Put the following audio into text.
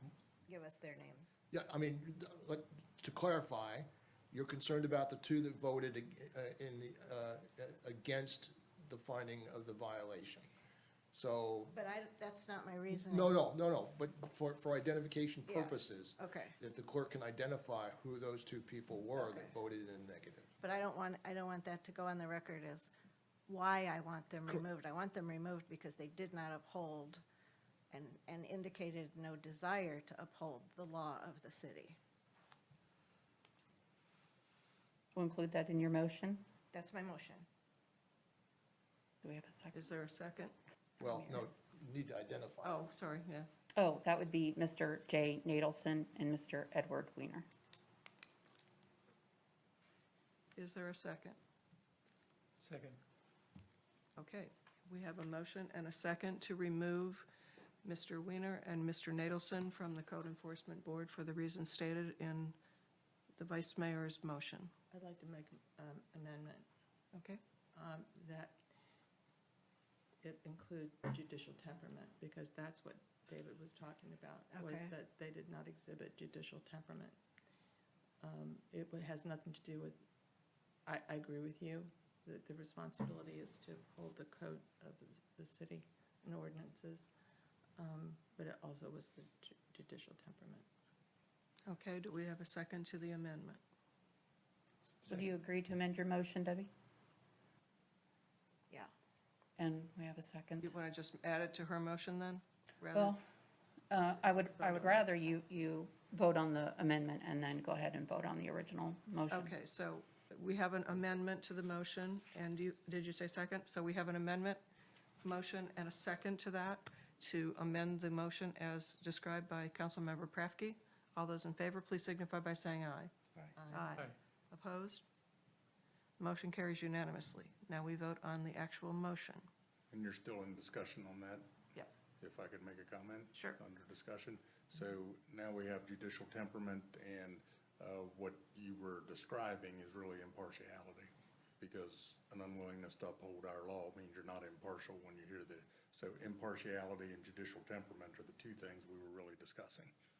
Give us their names. yeah, I mean, like, to clarify, you're concerned about the two that voted ag- uh, in, the, uh, against the finding of the violation. So, But I, that's not my reasoning. no, no, no, no, but for, for identification Yeah, Oh. purposes. okay. If the clerk can identify who those two people were that Okay. voted in negative. But I don't want, I don't want that to go on the record as why I want them removed. I want them removed because they did not uphold and, and indicated no desire to uphold the law of the city. We'll include that in your motion. That's my motion. Do we have a second? Is there a second? Well, no, you need to identify. Oh, sorry, yeah. Oh, that would be Mr. Jay Nadelson and Mr. Edward Weiner. Is there a second? Second. Okay, we have a motion and a second to remove Mr. Weiner and Mr. Nadelson from the Code Enforcement Board for the reasons stated in the Vice Mayor's motion. I'd like to make an amendment Okay? um, that it include judicial temperament, because that's what David was talking about, was Okay. that they did not exhibit judicial temperament. Um, It wa- has nothing to do with, I, I agree with you, that the responsibility is to hold the codes of the- the city and ordinances, um, but it also was the ju- judicial temperament. Okay, do we have a second to the amendment? So do you agree to amend your motion, Debbie? Yeah. And we have a You second. want to just add it to her motion then? rather- Well, uh, I would, I would rather you, you vote on the amendment and then go ahead and vote on the original motion. Okay, so we have an amendment to the motion, and you, did you say second? So we have an amendment, motion, and a second to that, to amend the motion as described by Councilmember Prafke. All those in favor, please signify by saying aye. Aye. Aye. Opposed? Motion carries unanimously. Now we vote on the actual motion. And you're still in discussion on that? Yep. If I could make a comment? Sure. Under discussion. So now we have judicial temperament, and uh, what you were describing is really impartiality, because an unwillingness to uphold our law means you're not impartial when you hear the, so impartiality and judicial temperament are the two things we were really discussing.